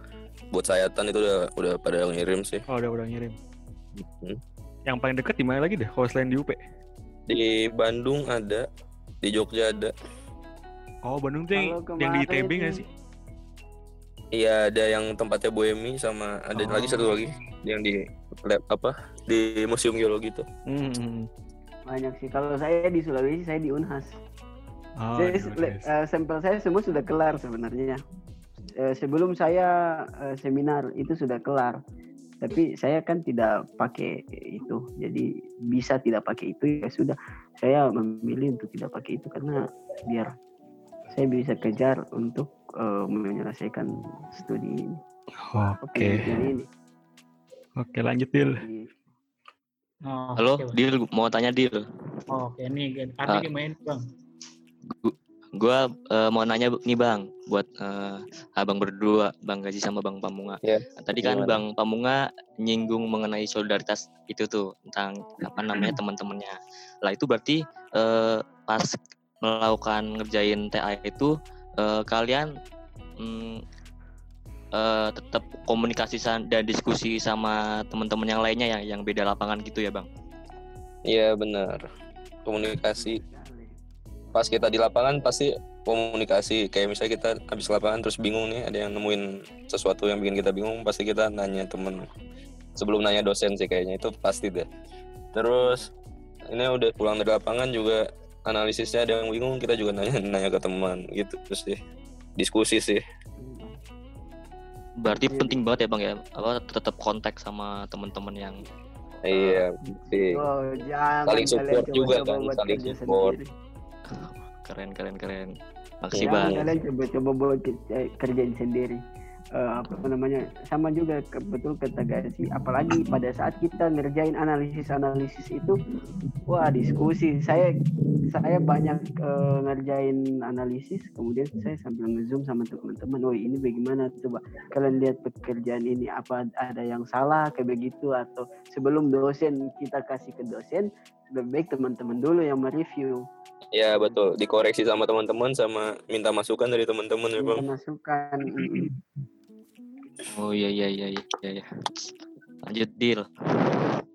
buat sayatan itu udah udah pada ngirim sih Oh udah udah ngirim. Hmm. Yang paling deket di mana lagi deh? Kalau selain di UP? di Bandung ada di Jogja ada Oh Bandung tuh yang, di ITB nggak sih? iya ada yang tempatnya Boemi sama ada Oh. lagi satu lagi yang di lab apa di museum geologi tuh Hmm, banyak sih. Kalau saya di Sulawesi, saya di Unhas. Oh, saya, eh, sampel saya semua sudah kelar sebenarnya. Eh, sebelum saya eh, seminar itu sudah kelar. Tapi saya kan tidak pakai itu. Jadi bisa tidak pakai itu ya sudah. Saya memilih untuk tidak pakai itu karena biar saya bisa kejar untuk eh, menyelesaikan studi ini. Oke, ini. oke lanjut Dil. Oh, Halo, Bang. Dil, mau tanya Dil. Oh, Oke, nih Ardi Ah. gimana bang? Gua eh, mau nanya nih Bang, buat eh, abang berdua, Bang Gaji sama Bang Pamunga. Ya, Tadi kan gimana? Bang Pamunga nyinggung mengenai solidaritas itu tuh tentang apa namanya teman-temannya. Lah itu berarti eh, pas melakukan ngerjain TA itu eh, kalian mm, eh, tetap komunikasi dan diskusi sama teman-teman yang lainnya ya yang beda lapangan gitu ya Bang. iya benar komunikasi pas kita di lapangan pasti komunikasi. Kayak misalnya kita habis lapangan terus bingung nih ada yang nemuin sesuatu yang bikin kita bingung pasti kita nanya temen. Sebelum nanya dosen sih kayaknya itu pasti deh. Terus ini udah pulang dari lapangan juga analisisnya ada yang bingung kita juga nanya nanya ke teman gitu terus sih. Diskusi sih. Berarti Iya, penting banget ya Bang ya, apa tetap kontak sama teman-teman yang iya sih. Oh, Saling support juga kan, saling support. sendiri. Keren keren keren. Makasih Ya, Bang. Jangan kalian coba-coba buat eh, kerjain sendiri. Eh, apa namanya sama juga ke- betul kata Gazi apalagi pada saat kita ngerjain analisis analisis itu wah diskusi. Saya saya banyak eh, ngerjain analisis kemudian saya sambil ngezoom sama teman-teman. Oh ini bagaimana? Coba kalian lihat pekerjaan ini apa ada yang salah kayak begitu atau sebelum dosen kita kasih ke dosen lebih baik teman-teman dulu yang mereview. Ya betul. Dikoreksi sama teman-teman sama minta masukan dari teman-teman ya minta masukan. Oh iya iya iya iya iya. Lanjut deal.